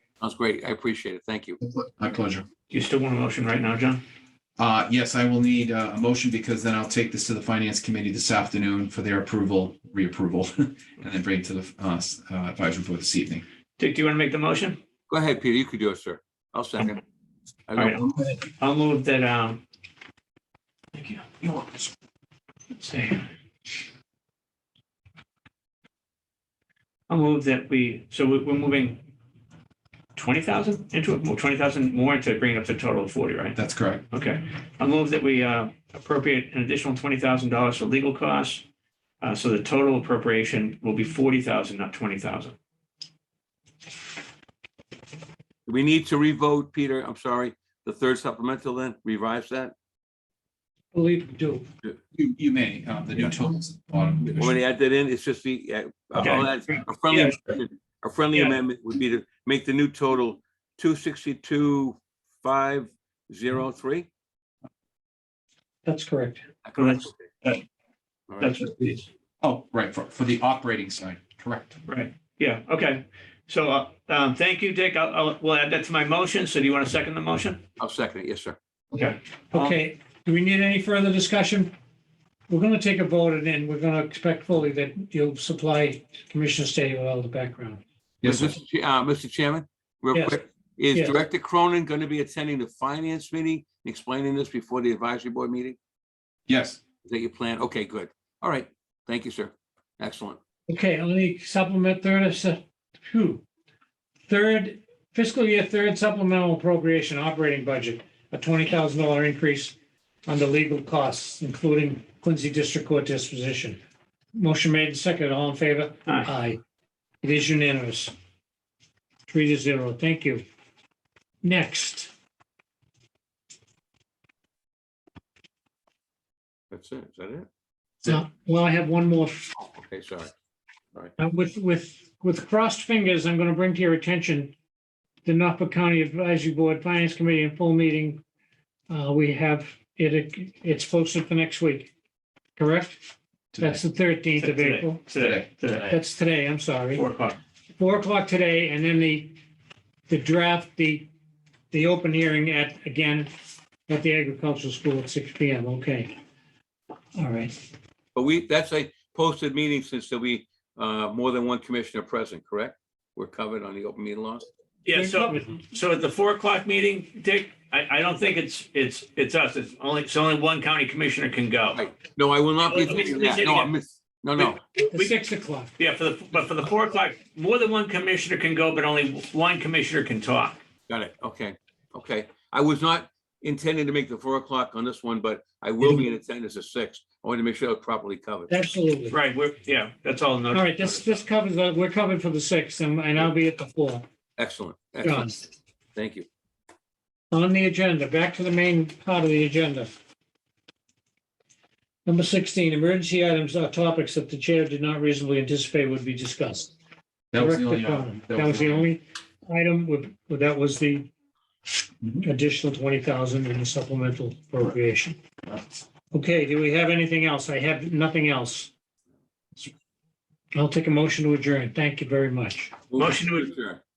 That's great. I appreciate it. Thank you. My pleasure. Do you still want a motion right now, John? Uh, yes, I will need uh, a motion because then I'll take this to the finance committee this afternoon for their approval, reapproval, and then bring it to the, uh, s- uh, advisory board this evening. Dick, do you want to make the motion? Go ahead, Peter. You could do it, sir. I'll second. I All right, don't- I'll- I'll move that, um, thank you. Let's see. I'll move that we, so we- we're moving twenty thousand into, twenty thousand more to bring it up to a total of forty, right? That's correct. Okay, I'll move that we uh, appropriate an additional twenty thousand dollars for legal costs. Uh, So the total appropriation will be forty thousand, not twenty thousand. Do We need to revote, Peter. I'm sorry. The third supplemental then, revise that. Believe you do. You, you may, uh, the new totals. at the bottom. Want me to add that in? It's just the, uh, I'll add a Yeah, friendly, sure. a friendly Yeah. amendment would be to make the new total two sixty-two, five, zero, three. That's correct. Correct. uh, All right. That's what it is. Oh, right, for, for the operating side, correct. Right, yeah, okay. So uh, um, thank you, Dick. I'll, I'll- we'll add that to my motion. So do you want to second the motion? I'll second it. Yes, sir. Okay, do we need any further discussion? We're going to take a vote and then we're going to expect fully that you'll supply Commissioner Stady with all the background. Yes, sir. Mr. Ch- uh, Mr. Chairman, real Yes. quick, is Yes. Director Cronin going to be attending the finance meeting, and explaining this before the advisory board meeting? yes. Is that your plan? Okay, good. All right. Thank you, sir. Excellent. Okay, let me supplement third, uh, su- phew. Third fiscal year third supplemental appropriation operating budget, a twenty thousand dollar increase under legal costs, including Quincy District Court disposition. Motion made and seconded. All in favor? Aye. Aye. It is unanimous. Three to zero. Thank you. Next, That's it. Is that it? Uh, well, I have one more. Oh, Okay, sorry. Uh, With, with, with crossed fingers, I'm going to bring to your attention the Norfolk County Advisory Board Finance Committee in full meeting. Uh, We have it, it's posted for next week, correct? Today. That's the 13th of Today. April. Today, today, That's today, I'm sorry. four o'clock. four o'clock today, and then the, the draft, the, the open hearing at, again, at the agricultural school at six P M, okay. All right, But we, that's a posted meeting since there'll be uh, more than one commissioner present, correct? We're covered on the open meeting laws. Yeah, so, so at the four o'clock meeting, Dick, I, I don't think it's, it's, it's us. It's only, it's only one county commissioner can go. Right. No, I will not be Let me- attending let me that. say it No, again. I miss, no, no. the We- six o'clock, Yeah, for the, but for the four o'clock, more than one commissioner can go, but only one commissioner can talk. Got it. Okay, okay. I was not intending to make the four o'clock on this one, but I will be in attendance at six. I want to make sure it's properly covered. absolutely. Right, we're, yeah, that's all. All right, this, this covers, the- we're covered for the six, and, and I'll be at the four. Excellent, John, excellent. Thank you. on the agenda, back to the main part of the agenda. Number sixteen, emergency items are topics that the chair did not reasonably anticipate would be discussed. That was the Director only. Cronin. uh, That was the only item with, with- that was the Mhm. additional twenty thousand in the supplemental appropriation. Okay, do we have anything else? I have nothing else. I'll take a motion to adjourn. Thank you very much. Motion to adjourn.